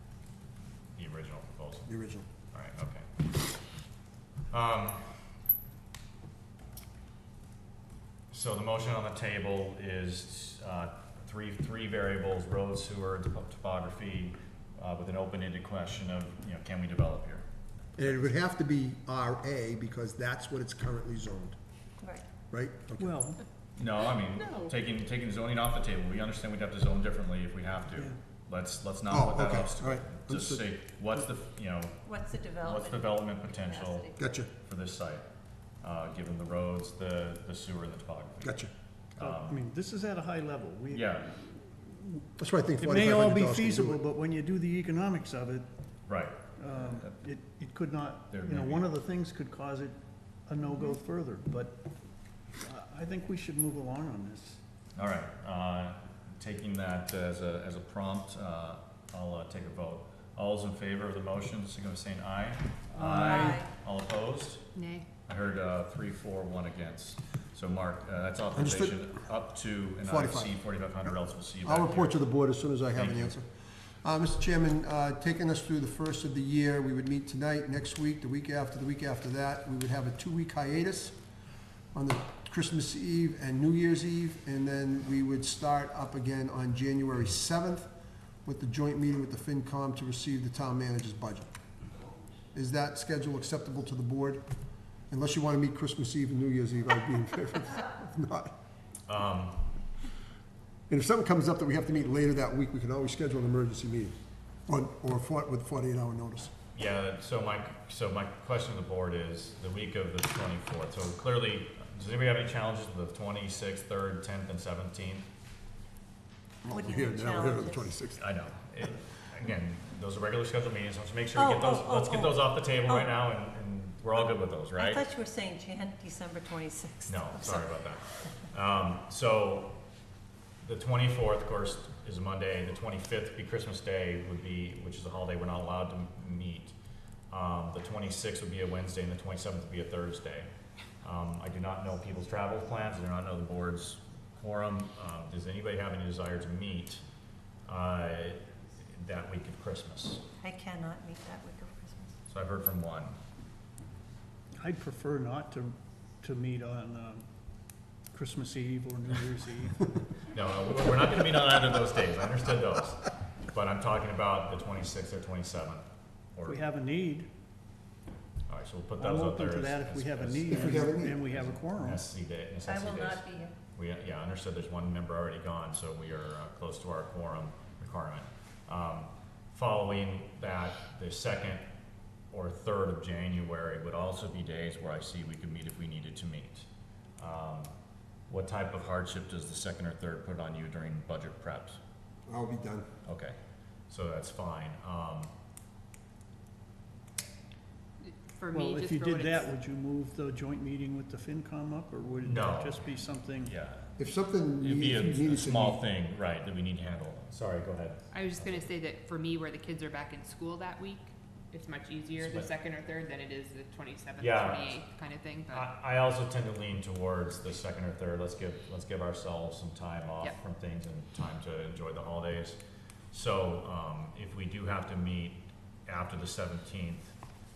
The original proposal, the original. alright, okay. Um. So the motion on the table is, uh, three, three variables, road, sewer, topo- topography, uh, with an open-ended question of, you know, can we develop here? And it would have to be RA, because that's what it's currently zoned, Right. right? Okay. Well, No, I mean, No. taking, taking zoning off the table, we understand we'd have to zone differently if we have to. Yeah. Let's, let's Oh, not put that okay, all obstacle, right, just understood. say, what's the, you know, What's the what's development? development potential capacity? Gotcha, for this site? Uh, given the roads, the, the sewer and the topography. gotcha. I mean, this is at a high level. We- Uh, Yeah, That's why I think It may all forty-five be hundred dollars feasible, can do it. but when you do the economics of it, right, um, it, it could not, There you know, may be. one of the things could cause it a no-go further, but I- I think we should move along on this. all right, uh, taking that as a, as a prompt, uh, I'll, uh, take a vote. All those in favor of the motion, signal by saying aye. Aye. All opposed? Nay. I heard uh, three, four, one against. So Mark, uh, that's Understood. authorization up to and I've 45. seen 4,500, else we'll see you back I'll report to here. the board as soon as I have Thank an you. answer. Uh, Mr. Chairman, uh, taking us through the first of the year, we would meet tonight, next week, the week after, the week after that. We would have a two-week hiatus on the Christmas Eve and New Year's Eve, and then we would start up again on January seventh with the joint meeting with the FinCom to receive the town manager's budget. Is that schedule acceptable to the board? Unless you want to meet Christmas Eve and New Year's Eve, I'd be in favor of not. Um, And if something comes up that we have to meet later that week, we can always schedule an emergency meeting, or, or for- with forty-eight hour notice. Yeah, that- so my, so my question to the board is, the week of the 24th, so clearly, does anybody have any challenges with the 26th, 3rd, 10th, and 17th? What do you Here, mean now, here on the challenges? twenty-sixth. I know. It- Again, those are regular scheduled meetings, let's make sure we Oh, get those, oh, oh, let's get oh. those off the table right Oh. now, and and we're all good with those, I right? thought you were saying Jan, December twenty-sixth. No, sorry about that. Um, so, the twenty-fourth, of course, is Monday, the twenty-fifth would be Christmas Day, would be, which is a holiday, we're not allowed to m- meet. Um, the twenty-sixth would be a Wednesday, and the twenty-seventh would be a Thursday. Um, I do not know people's travel plans, I do not know the board's quorum, um, does anybody have any desire to meet, uh, that week of Christmas? I cannot meet that week of Christmas. So I've heard from one. I'd prefer not to, to meet on um, Christmas Eve or New Year's Eve. No, no, we're not gonna meet on either of those days, I understood those, but I'm talking about the twenty-sixth or twenty-seventh. If Or, we have a need, alright, so we'll put I'm those up there open as. to that if we as- have a as- need If we have a need. and we have a quorum. Necessity day, I necessity will days. not be here. We, yeah, I understood there's one member already gone, so we are uh, close to our quorum requirement. Um, Following that, the second or third of January would also be days where I see we could meet if we needed to meet. Um, What type of hardship does the second or third put on you during budget preps? I'll be done. Okay, so that's fine. Um, For Well, me, if just you for what did that, it's, would you move the joint meeting with the FinCom up, or would No. it just be something? yeah, If something, it'd be you- if you a- a needed to small meet, thing, right, that we need to handle. Sorry, go ahead. I was just gonna say that for me, where the kids are back in school that week, it's much easier, the Split. second or third, than it is the twenty-seventh, Yeah. twenty-eighth kind of thing, but. I, I also tend to lean towards the second or third, let's give, let's give ourselves some time off Yep. from things and time to enjoy the holidays. So, um, if we do have to meet after the seventeenth